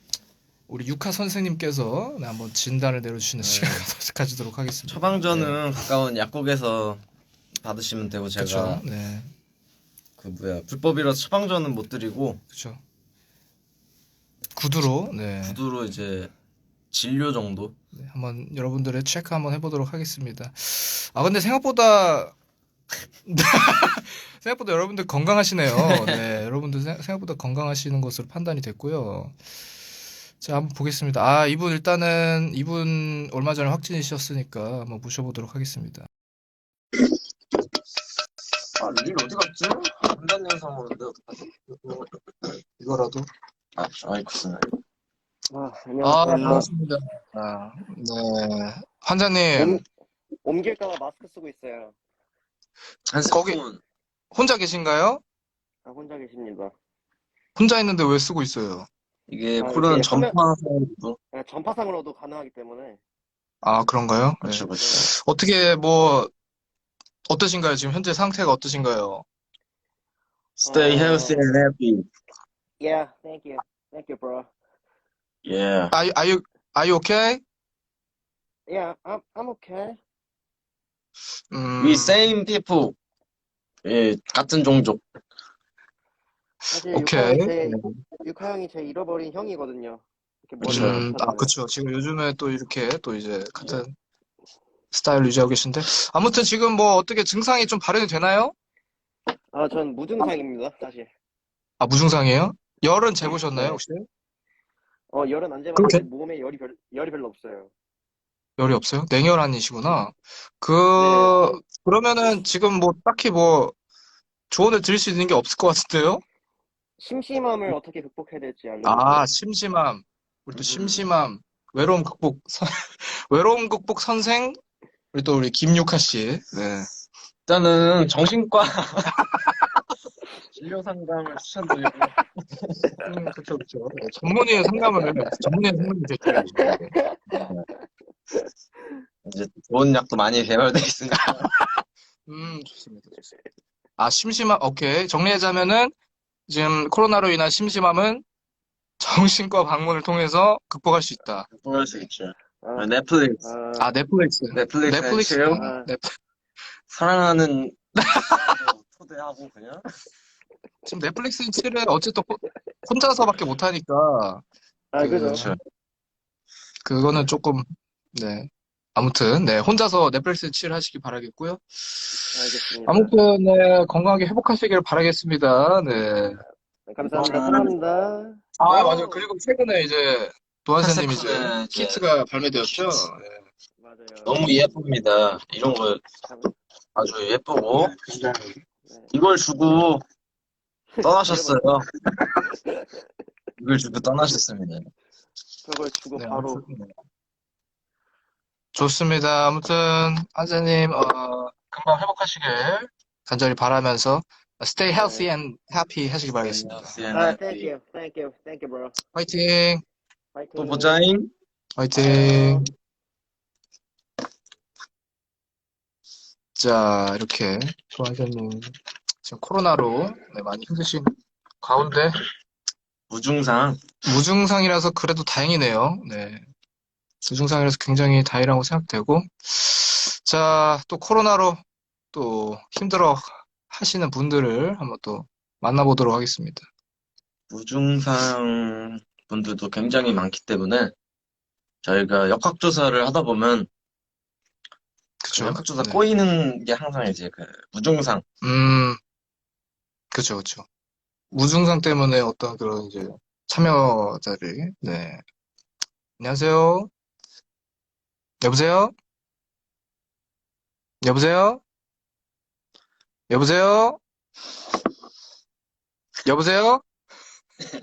우리 육하 선생님께서 네, 한번 진단을 내려주시는 네. 시간 가지도록 하겠습니다. 처방전은 가까운 약국에서 받으시면 되고 제가 그렇죠. 네, 그 뭐야 불법이라 서 처방전은 못 드리고 그렇죠. 구두로 네. 구두로 이제 진료 정도. 네, 한번 여러분들의 체크 한번 해보도록 하겠습니다. 아 근데 생각보다 생각보다 여러분들 건강하시네요. 네, 여러분들 생- 생각보다 건강하시는 것으로 판단이 됐고요. 자, 한번 보겠습니다. 아, 이분 일단은 이분 얼마 전에 확진이셨으니까 한번 모셔보도록 하겠습니다. 아, 릴 어디 갔지? 한단 영상 오는데 어떡하지? 이거라도. 아, 아이쿠스. 아, 아, 안녕하세요. 반갑습니다. 아, 네. 환자님, 옮, 옮길까봐 마스크 쓰고 있어요. 거기- 혼자 계신가요? 아, 혼자 계십니다. 혼자 있는데 왜 쓰고 있어요? 이게 아, 코로나 이게 화면- 전파상으로 아, 전파상으로도 가능하기 때문에. 아, 그런가요? 네. 그렇죠, 그렇죠. 어떻게 뭐 어떠신가요? 지금 현재 상태가 어떠신가요? Stay 어, healthy and happy. Yeah, thank you. Thank you, bro. Yeah. Are, you- are you are you okay? Yeah, I'm, I'm okay. 음, We same people. 예, 같은 종족. 사실 오케이. 육하 형이 제, 육하 형이 제 잃어버린 형이거든요. 이렇게 머리 음, 아, 하잖아요. 그쵸. 지금 요즘에 또 이렇게 또 이제 같은 스타일 유지하고 계신데 아무튼 지금 뭐 어떻게 증상이 좀 발현이 되나요? 아, 전 무증상입니다, 사실. 아, 무증상이에요? 열은 재보셨나요, 네. 혹시? 어, 열은 안 그렇게- 재봤는데 몸에 열이 별, 열이 별로 없어요. 열이 없어요? 냉혈환이시구나. 그 네. 그러면은 지금 뭐 딱히 뭐 조언을 드릴 수 있는 게 없을 것 같은데요? 심심함을 어떻게 극복해야 될지 알려주세요. 아, 심심함. 우리 또 음. 심심함. 외로움 극복 선, 외로움 극복 선생 우리 또 우리 김유카 씨. 네. 일단은 정신과 진료 상담을 추천드리고 음, 그렇죠, 그렇죠. 전문의의 상담을 전문의의 상담을 드려야죠. 이제 좋은 약도 많이 개발돼 있으니까 음, 좋습니다, 좋습니다. 아, 심심함. 오케이. 정리하자면은 지금 코로나로 인한 심심함은 정신과 방문을 통해서 극복할 수 있다. 보할 수 있죠. 아, 넷플릭스. 아, 아, 넷플릭스. 넷플릭스. 넷플릭스. 아. 넷- 사랑하는 초대하고 그냥 지금 넷플릭스 7을 어쨌든 호- 혼자서밖에 못하니까 아, 그죠. 그렇죠. 그거는 조금 네 아무튼 네 혼자서 넷플릭스 7 하시기 바라겠고요. 알겠습니다. 아무튼 네 건강하게 회복하시길 바라겠습니다. 네. 네, 감사합니다. 사랑합니다. 아 맞아 요. 그리고 최근에 이제 이제 컨셉트 이제 키트가 발매되었죠. 키트. 네. 맞아요. 너무 예쁩니다. 이런 거 참, 아주 예쁘고 네. 이걸 주고 떠나셨어요. 이걸 주고 떠나셨습니다. 그걸 주고 네, 바로 아무튼, 네. 좋습니다. 아무튼 한사님 어, 금방 회복하시길 간절히 바라면서 stay healthy and happy 하시기 바라겠습니다. 아, thank you, thank you, thank you, bro. 화이팅! 파이팅. 또 보자잉. 화이팅! 자, 이렇게 조한사님 지금 코로나로 네, 많이 힘드신 가운데 무증상. 무증상이라서 그래도 다행이네요. 네. 무증상이라서 굉장히 다행이라고 생각되고. 자, 또 코로나로 또 힘들어 하시는 분들을 한번 또 만나보도록 하겠습니다. 무증상 분들도 굉장히 많기 때문에 저희가 역학조사를 하다 보면 그 그쵸? 역학조사 네. 꼬이는 게 항상 이제 그 무증상. 음, 그쵸, 그쵸. 무증상 때문에 어떤 그런 이제 참여자들이, 네. 안녕하세요. 여보세요? 여보세요? 여보세요? 여보세요?